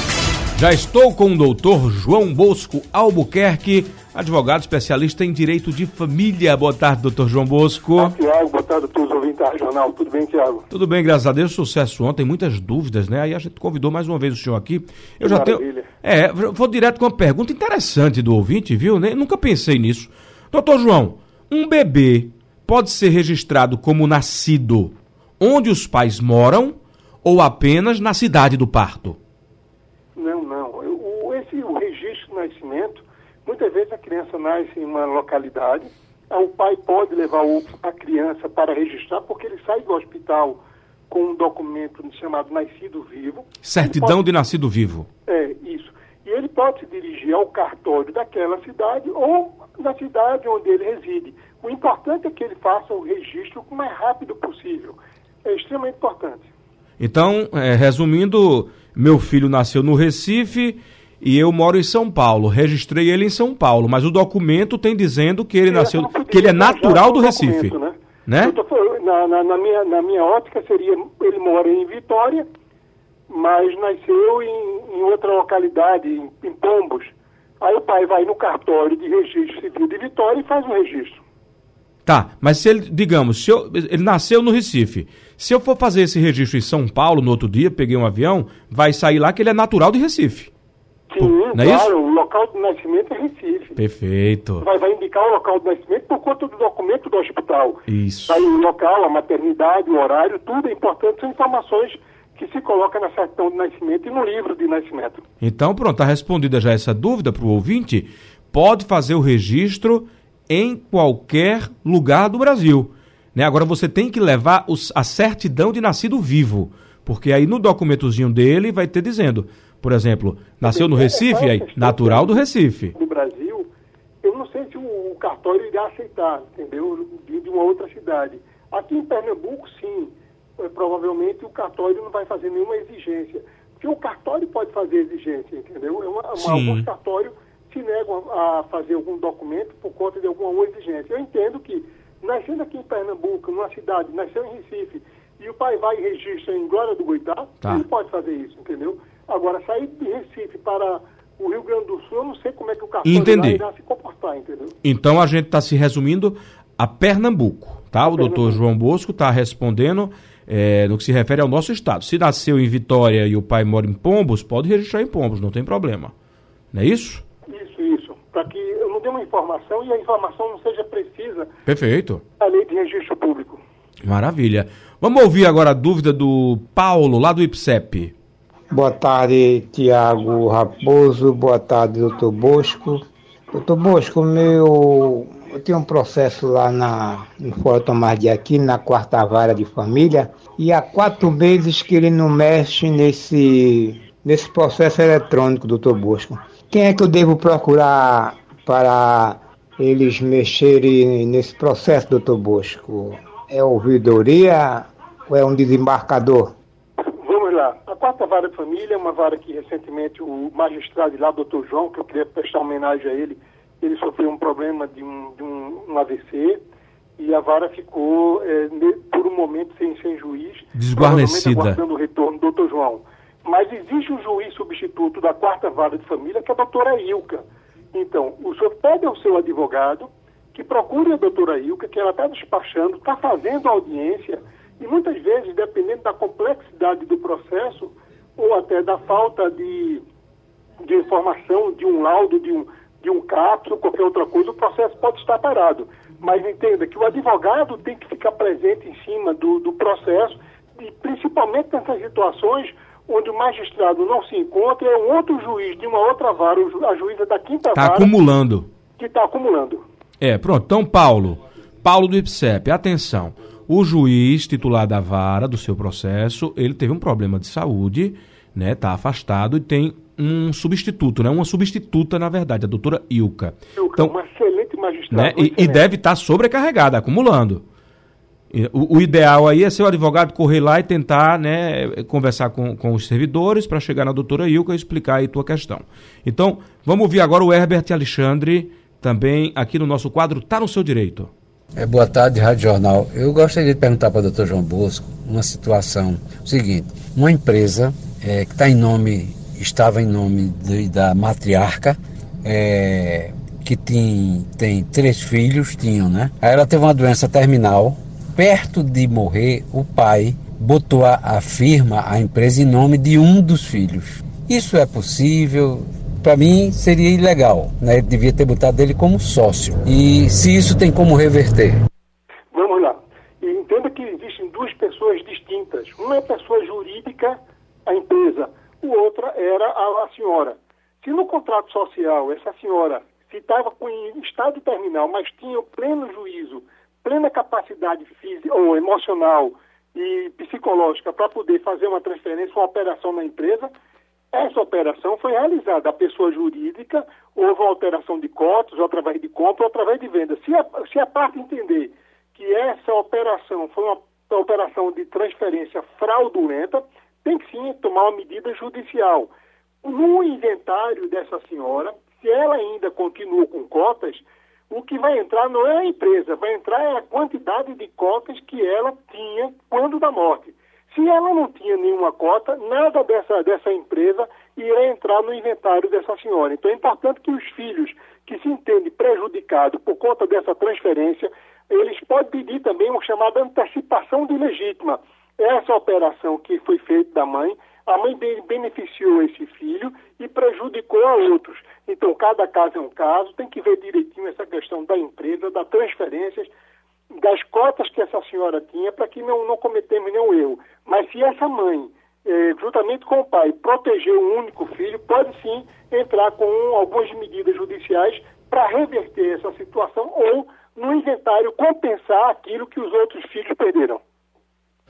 Já estou com o doutor João Bosco Albuquerque, advogado especialista em direito de família. Boa tarde, doutor João Bosco. Ah, Tiago, boa tarde a todos os ouvintes da Regional. Tudo bem, Tiago? Tudo bem, graças a Deus. Sucesso ontem, muitas dúvidas, né? Aí a gente convidou mais uma vez o senhor aqui. Eu já Maravilha. tenho. É, vou direto com uma pergunta interessante do ouvinte, viu? né? Nunca pensei nisso. Doutor João, um bebê pode ser registrado como nascido onde os pais moram ou apenas na cidade do parto? Não, não. O, esse, o registro de nascimento, muitas vezes a criança nasce em uma localidade, o pai pode levar o- a criança para registrar, porque ele sai do hospital com um documento chamado Nascido Vivo. Certidão pode- de nascido vivo. É, isso. E ele pode se dirigir ao cartório daquela cidade ou na cidade onde ele reside. O importante é que ele faça o registro o mais rápido possível. É extremamente importante. Então, é, resumindo, meu filho nasceu no Recife e eu moro em São Paulo. Registrei ele em São Paulo, mas o documento tem dizendo que ele É, nasceu, podia que ele é natural do Recife, né? Eu tô na, na- na minha, na minha ótica seria, ele mora em Vitória, mas nasceu em, em outra localidade, em, em Pombos. Aí o pai vai no cartório de registro civil de Vitória e faz o registro. Tá, mas se ele, digamos, se eu- ele nasceu no Recife. Se eu for fazer esse registro em São Paulo no outro dia, peguei um avião, vai sair lá que ele é natural de Recife. Sim, não é claro, isso? o local de nascimento é Recife. Perfeito. Vai, vai indicar o local de nascimento por conta do documento do hospital. Isso. Aí o local, a maternidade, o horário, tudo é importante, são informações que se colocam na certidão de nascimento e no livro de nascimento. Então, pronto, está respondida já essa dúvida para o ouvinte. Pode fazer o registro em qualquer lugar do Brasil. Né? Agora você tem que levar os- a certidão de nascido vivo. Porque aí no documentozinho dele vai ter dizendo, por exemplo, nasceu no Recife, aí, natural do Recife. do Brasil, eu não sei se o, cartório irá aceitar, entendeu? De, de uma outra cidade. Aqui em Pernambuco, sim. Eh, provavelmente o cartório não vai fazer nenhuma exigência. Porque o cartório pode fazer exigência, entendeu? É uma, uma, Sim. alguns cartórios se negam a, a fazer algum documento por conta de alguma exigência. Eu entendo que, nascendo aqui em Pernambuco, numa cidade, nasceu em Recife, e o pai vai e registra em Glória do Goitá, Tá. ele pode fazer isso, entendeu? Agora, sair de Recife para o Rio Grande do Sul, eu não sei como é que o cartório Entendi. irá se comportar, entendeu? Então a gente está se resumindo a Pernambuco, tá? O doutor João Bosco está respondendo eh, no que se refere ao nosso estado. Se nasceu em Vitória e o pai mora em Pombos, pode registrar em Pombos, não tem problema. Não é isso? Para que eu não dê uma informação e a informação não seja precisa Perfeito. da lei de registro público. Maravilha. Vamos ouvir agora a dúvida do Paulo, lá do IPSEP. Boa tarde, Tiago Raposo. Boa tarde, doutor Bosco. Doutor Bosco, meu. Eu tenho um processo lá na, em Fora Tomás de Aquino, na quarta vara de família, e há quatro meses que ele não mexe nesse, nesse processo eletrônico, doutor Bosco. Quem é que eu devo procurar para eles mexerem nesse processo, doutor Bosco? É ouvidoria ou é um desembarcador? Vamos lá. A quarta vara de família é uma vara que recentemente o magistrado de lá, doutor João, que eu queria prestar homenagem a ele, ele sofreu um problema de um, de um, um AVC e a vara ficou, ne- por um momento, sem, sem juiz. Desguarnecida. aguardando o retorno do doutor João. Mas existe um juiz substituto da quarta vara de família, que é a doutora Ilka. Então, o senhor pede ao seu advogado que procure a doutora Ilka, que ela está despachando, está fazendo audiência, e muitas vezes, dependendo da complexidade do processo, ou até da falta de, de informação, de um laudo, de um, de um CAPS ou qualquer outra coisa, o processo pode estar parado. Mas entenda que o advogado tem que ficar presente em cima do, do processo, e principalmente nessas situações onde o magistrado não se encontra, é um outro juiz de uma outra vara, a juíza da quinta Está vara, acumulando. que está acumulando. É, pronto. Então, Paulo, Paulo do IPSEP, atenção. O juiz titular da vara do seu processo, ele teve um problema de saúde, né? Tá afastado e tem um substituto, né? Uma substituta, na verdade, a doutora Ilka. Eu, Então, uma excelente magistrada. né? E, e deve estar sobrecarregada, acumulando. O, o ideal aí é ser o advogado correr lá e tentar né, conversar com, com os servidores para chegar na doutora Ilka e explicar aí tua questão. Então, vamos ouvir agora o Herbert Alexandre, também aqui no nosso quadro Tá no Seu Direito. É, boa tarde, Rádio Jornal. Eu gostaria de perguntar para o doutor João Bosco uma situação. O seguinte, uma empresa é, que está em nome, estava em nome de, da matriarca, é, que tem, tem três filhos, tinham, né? Aí ela teve uma doença terminal. Perto de morrer, o pai botou a, a firma, a empresa, em nome de um dos filhos. Isso é possível? Para mim seria ilegal, né? Ele devia ter botado ele como sócio. E se isso tem como reverter? Vamos lá. E entenda que existem duas pessoas distintas. Uma é a pessoa jurídica, a empresa. O outra era a, a senhora. Se no contrato social essa senhora se estava com estado terminal, mas tinha pleno juízo, plena capacidade física ou emocional e psicológica para poder fazer uma transferência, uma operação na empresa, essa operação foi realizada. A pessoa jurídica houve uma alteração de cotas, ou através de compra, ou através de venda. Se a, se a parte entender que essa operação foi uma, uma operação de transferência fraudulenta, tem que sim tomar uma medida judicial. No inventário dessa senhora, se ela ainda continua com cotas, o que vai entrar não é a empresa, vai entrar é a quantidade de cotas que ela tinha quando da morte. Se ela não tinha nenhuma cota, nada dessa, dessa empresa irá entrar no inventário dessa senhora. Então é importante que os filhos que se entendem prejudicados por conta dessa transferência, eles podem pedir também uma chamada antecipação de legítima. Essa operação que foi feita da mãe, a mãe beneficiou esse filho e prejudicou a outros. Então, cada caso é um caso, tem que ver direitinho essa questão da empresa, das transferências, das cotas que essa senhora tinha, para que não, não cometemos nenhum erro. Mas se essa mãe, eh, juntamente com o pai, proteger um único filho, pode sim entrar com algumas medidas judiciais para reverter essa situação ou, no inventário, compensar aquilo que os outros filhos perderam.